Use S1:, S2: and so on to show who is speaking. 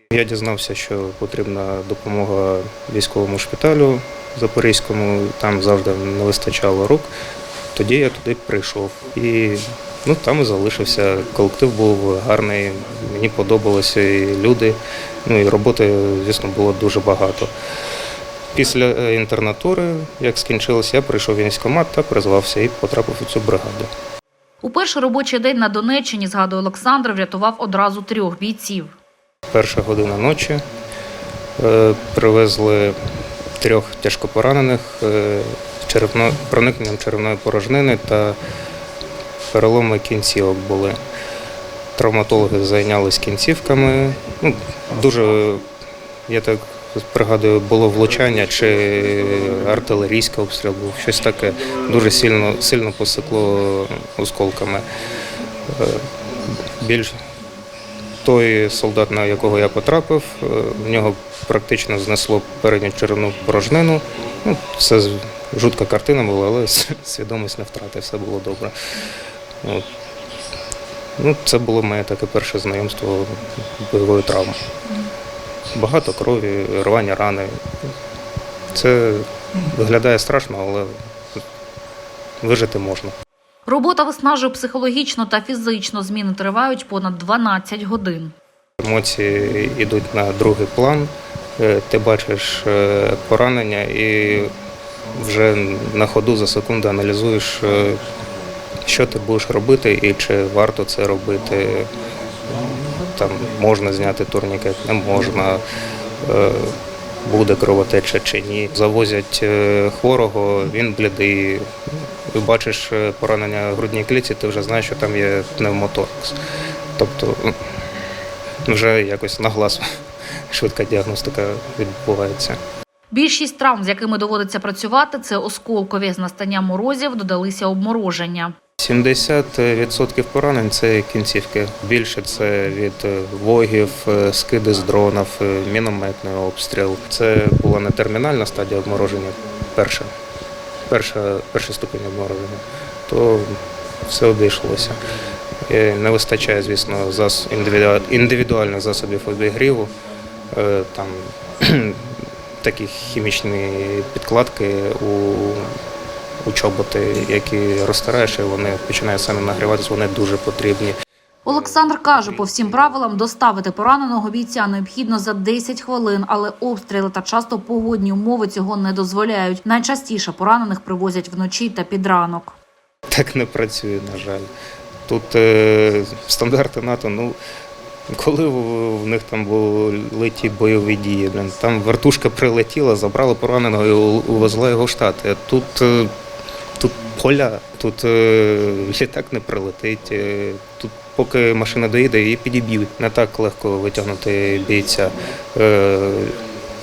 S1: Я дізнався, що потрібна допомога військовому шпиталю Запорізькому, там завжди не вистачало рук. Тоді я туди прийшов і ну, там і залишився. Колектив був гарний, мені подобалися і люди, ну і роботи, звісно, було дуже багато. Після е, інтернатури, як скінчилося, я прийшов в військкомат та призвався і потрапив у цю бригаду.
S2: У перший робочий день на Донеччині, згадує Олександр, врятував одразу трьох бійців.
S1: Перша година ночі е, привезли трьох тяжкопоранених е, черепно, проникненням черевної порожнини та переломи кінцівок були. Травматологи зайнялись кінцівками. Ну, дуже, я так пригадую, було влучання чи артилерійський обстріл був, щось таке. Дуже сильно, сильно посекло осколками. Е, Більш той солдат, на якого я потрапив, е, в нього практично знесло передню черевну порожнину. Ну, це жутка картина була, але свідомість не втратив, все було добре. От. Ну, це було моє таке перше знайомство з бойовою травмою. Багато крові, рвані рани. Це виглядає страшно, але вижити можна.
S2: Робота виснажує психологічно та фізично. Зміни тривають понад 12 годин.
S1: Емоції йдуть на другий план. Е, Ти бачиш е, поранення і вже на ходу за секунду аналізуєш, е, що ти будеш робити і чи варто це робити. Там можна зняти турнікет, не можна, буде кровотеча чи ні. Завозять е, хворого, він блідий. Бачиш е, поранення грудній клітці, ти вже знаєш, що там є пневмоторакс. Тобто вже якось на глаз швидка діагностика відбувається.
S2: Більшість травм, з якими доводиться працювати, це осколкові. З настанням морозів додалися обмороження.
S1: 70% поранень це кінцівки. Більше це від е, вогів, е, скиди з дронів, е, мінометний обстріл. Це була не термінальна стадія обмороження, перша, перша, перша ступінь обмороження, то все обійшлося. Не вистачає, звісно, зас- індивідуальних засобів обігріву. Там такі хімічні підкладки у у чоботи, які розтираєш, і вони починають самі нагріватися, вони дуже потрібні.
S2: Олександр каже, по всім правилам доставити пораненого бійця необхідно за 10 хвилин, але обстріли та часто погодні умови цього не дозволяють. Найчастіше поранених привозять вночі та під ранок.
S1: Так не працює, на жаль. Тут е, стандарти НАТО, ну. Коли в в них там були ті бойові дії, там вертушка прилетіла, забрала пораненого і увезла його в Штати. Тут, е, тут поля, тут е, літак не прилетить, е, тут поки машина доїде, її підіб'ють. Не так легко витягнути бійця. Е,